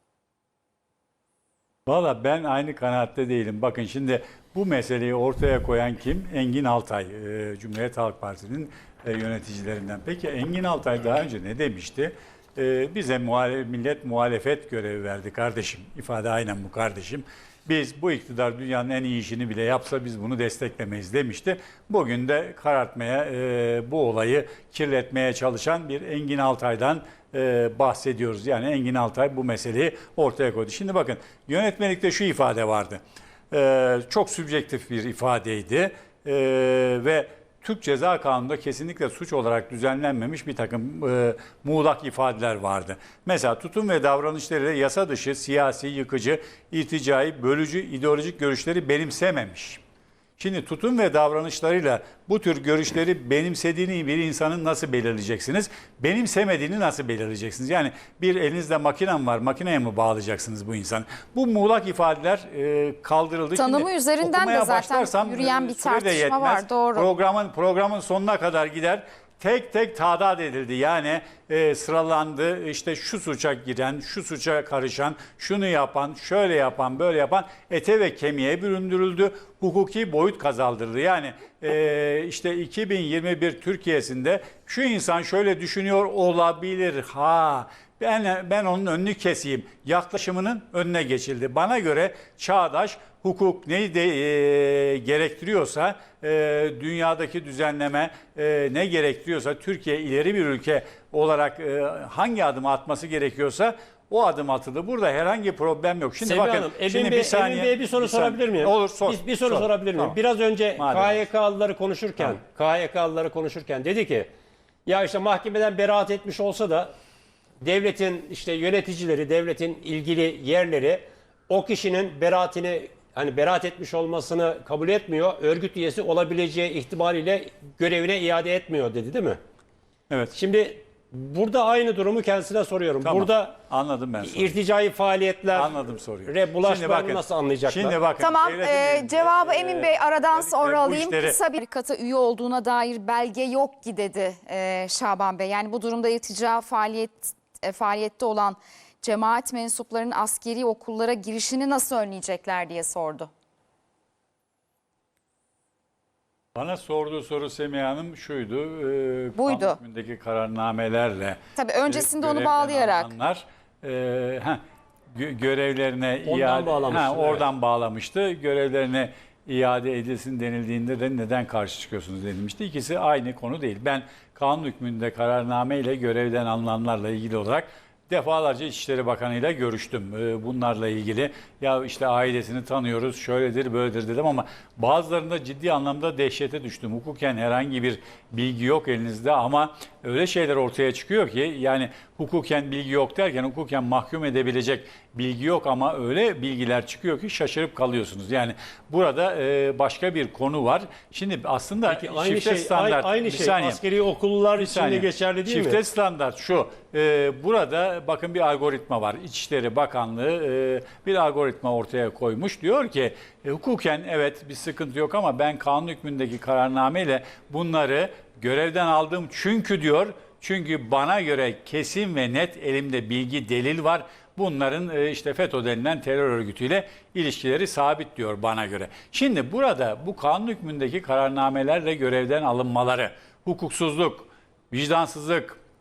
Valla ben aynı kanaatte değilim. Bakın şimdi bu meseleyi ortaya koyan kim? Engin Altay, e, Cumhuriyet Halk Partisi'nin e, yöneticilerinden. Peki Engin Altay daha önce ne demişti? E, bize muhale- millet muhalefet görevi verdi kardeşim. İfade aynen bu kardeşim. Biz bu iktidar dünyanın en iyi işini bile yapsa biz bunu desteklemeyiz demişti. Bugün de karartmaya, e, bu olayı kirletmeye çalışan bir Engin Altay'dan e, bahsediyoruz. Yani Engin Altay bu meseleyi ortaya koydu. Şimdi bakın yönetmelikte şu ifade vardı. E, çok sübjektif bir ifadeydi E, ve Türk Ceza Kanunu'nda kesinlikle suç olarak düzenlenmemiş bir takım e, muğlak ifadeler vardı. Mesela tutum ve davranışlarıyla yasa dışı, siyasi, yıkıcı, irticai, bölücü, ideolojik görüşleri benimsememiş. Şimdi tutum ve davranışlarıyla bu tür görüşleri benimsediğini bir insanın nasıl belirleyeceksiniz? Benimsemediğini nasıl belirleyeceksiniz? Yani bir elinizde makinem var, makineye mi bağlayacaksınız bu insan? Bu muğlak ifadeler e, kaldırıldı. Tanımı Şimdi üzerinden de zaten yürüyen e, bir tartışma var, doğru. Programın programın sonuna kadar gider. Tek tek tadat edildi. Yani e, sıralandı. İşte şu suça giren, şu suça karışan, şunu yapan, şöyle yapan, böyle yapan ete ve kemiğe büründürüldü. Hukuki boyut kazandırıldı. Yani e, işte 2021 Türkiye'sinde şu insan şöyle düşünüyor olabilir. Ha ben, ben onun önünü keseyim. Yaklaşımının önüne geçildi. Bana göre çağdaş hukuk neyi de e, gerektiriyorsa e, dünyadaki düzenleme e, ne gerektiriyorsa Türkiye ileri bir ülke olarak e, hangi adımı atması gerekiyorsa o adım atıldı. Burada herhangi bir problem yok. Şimdi Semih bakın. Hanım, Emin, şimdi Bey, bir saniye. Emin Bey'e bir soru saniye. sorabilir miyim? Olur sor. Bir, bir soru sor. sorabilir miyim? Tamam. Biraz önce Madem. KYK'lıları konuşurken, KYK'lıları konuşurken dedi ki ya işte mahkemeden beraat etmiş olsa da devletin işte yöneticileri, devletin ilgili yerleri o kişinin beraatini hani beraat etmiş olmasını kabul etmiyor. Örgüt üyesi olabileceği ihtimaliyle görevine iade etmiyor dedi değil mi? Evet. Şimdi burada aynı durumu kendisine soruyorum. Tamam. Burada anladım ben soruyu. irticai faaliyetler Anladım soruyu. re bulaşmalarını nasıl anlayacaklar? Şimdi bakın. Tamam e, cevabı e, Emin Bey aradan özellikle sonra alayım. işleri- Kısa bir kata üye olduğuna dair belge yok ki dedi e, Şaban Bey. Yani bu durumda irtica faaliyet e, faaliyette olan cemaat mensuplarının askeri okullara girişini nasıl önleyecekler diye sordu. Bana sorduğu soru Semiha Hanım şuydu. E, Buydu. hükmündeki kararnamelerle Tabii öncesinde e, onu bağlayarak. alanlar, e, heh, gö- görevlerine Ondan iade bağlamıştı, ha, evet. oradan bağlamıştı. Görevlerine iade edilsin denildiğinde de neden karşı çıkıyorsunuz denilmişti. İkisi aynı konu değil. Ben kanun hükmünde kararname ile görevden alınanlarla ilgili olarak defalarca İçişleri Bakanı ile görüştüm e, bunlarla ilgili. Ya işte ailesini tanıyoruz, şöyledir, böyledir dedim ama bazılarında ciddi anlamda dehşete düştüm. Hukuken herhangi bir bilgi yok elinizde ama öyle şeyler ortaya çıkıyor ki yani hukuken bilgi yok derken hukuken mahkum edebilecek bilgi yok ama öyle bilgiler çıkıyor ki şaşırıp kalıyorsunuz. Yani burada e, başka bir konu var. Şimdi aslında Peki aynı çifte şey standart aynı bir şey saniye. askeri okullar için de geçerli değil Çifte mi? standart şu. e, burada bakın bir algoritma var. İçişleri Bakanlığı e, bir algoritma ortaya koymuş. Diyor ki e, hukuken evet bir sıkıntı yok ama ben kanun hükmündeki kararnameyle bunları görevden aldım. Çünkü diyor çünkü bana göre kesin ve net elimde bilgi delil var. Bunların e, işte FETÖ denilen terör örgütüyle ilişkileri sabit diyor bana göre. Şimdi burada bu kanun hükmündeki kararnamelerle görevden alınmaları, hukuksuzluk, vicdansızlık,